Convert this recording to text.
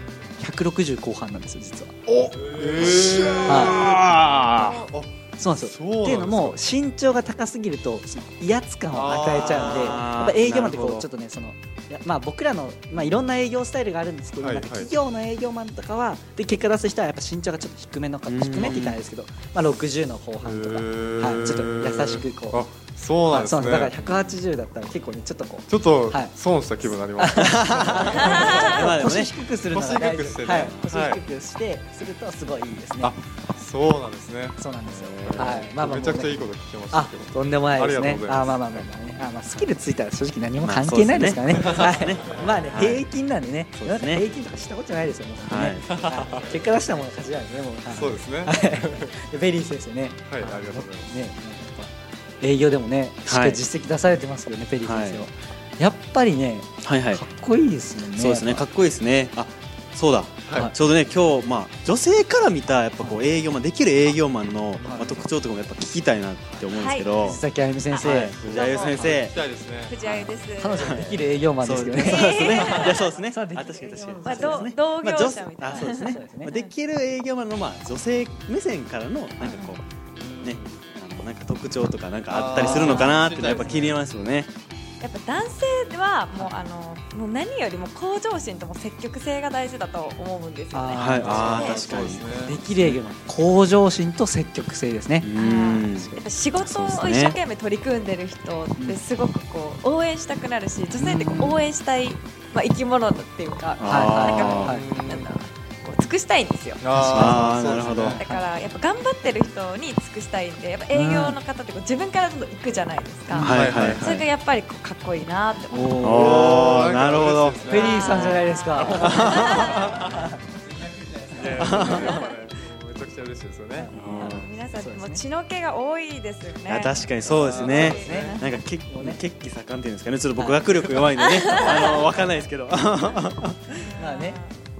160後半なんですよ実は。おえー、あそうなんですよ。っていうのも身長が高すぎるとその威圧感を与えちゃうんでやっぱ営業マンってこうちょっとねそのまあ僕らの、まあ、いろんな営業スタイルがあるんですけど、はいなんか企業の営業マンとかはで結果出す人はやっぱ身長がちょっと低めの低めって言ったらあれですけど、まあ、60の後半とか、はい、ちょっと優しくこう。あそうなんですね。だから180だったら結構ねちょっとこうちょっとはい。損した気分になります、腰低 くするのが大事。腰低くしてねはい、腰はい。低くしてするとすごいいいですね、あそうなんですね。そうなんですよ。はい。まあまあめちゃくちゃいいいこと聞きましたあけど。とんでもないですね。あます。あまあまあまあまあね。あまあスキルついたら正直何も関係ないですからね。はい。まあねはい平均なんでね。平均とかしたことないですよもう。ねはい。結果出したものが勝ちなんでねもう。はい。そうですね。はい。でベリー先生ね。はいありがとうございます。ね営業でもねしっかり実績出されてますけどねペリー先生は。やっぱりねはいはい。か。っこいいですよねそうですね。かっこいいですね。あ、そうだ。はい。ちょうどね今日まあ女性から見たやっぱこう営業マンできる営業マンのまあ特徴とかもやっぱ聞きたいなって思うんですけど、藤崎あゆみ先生、はい。藤あゆ先生。聞きたいですね藤あゆです。彼女ができる営業マンですけどね。そうですね。いやそうですね。あ確かに確かに。まあそうですね。同同業者みたいな。あそうですね。ですね。まあできる営業マンのまあ女性目線からのなんかこうねあのなんか特徴とかなんかあったりするのかなってやっぱ気になりますよね。やっぱ男性はもうあのもう何よりも向上心とも積極性が大事だと思うんですよね。はい。あ確かに。ですね。できる営業マン向上心と積極性ですね。う、ん。やっぱ仕事を一生懸命取り組んでる人ってすごくこう応援したくなるし女性ってこう応援したい、まあ、生き物っていうかあー。なんかこうはい。なんだろうくしたいんですよ。あーそうですねなるほど。だからやっぱ頑張ってる人に尽くしたいんでやっぱ営業の方ってこう自分からどんどん行くじゃないですか、はいはいはい。それがやっぱりこうかっこいいなって思うおーなるほど。ペリーさんじゃないですか。めちゃくちゃ嬉しいですよね。皆さんもう血の気が多いですよね。あ確かにそうですね。なんか血血気盛んっていうんですかね。ちょっと僕学力弱いんでね。あのわかんないですけど。まあね。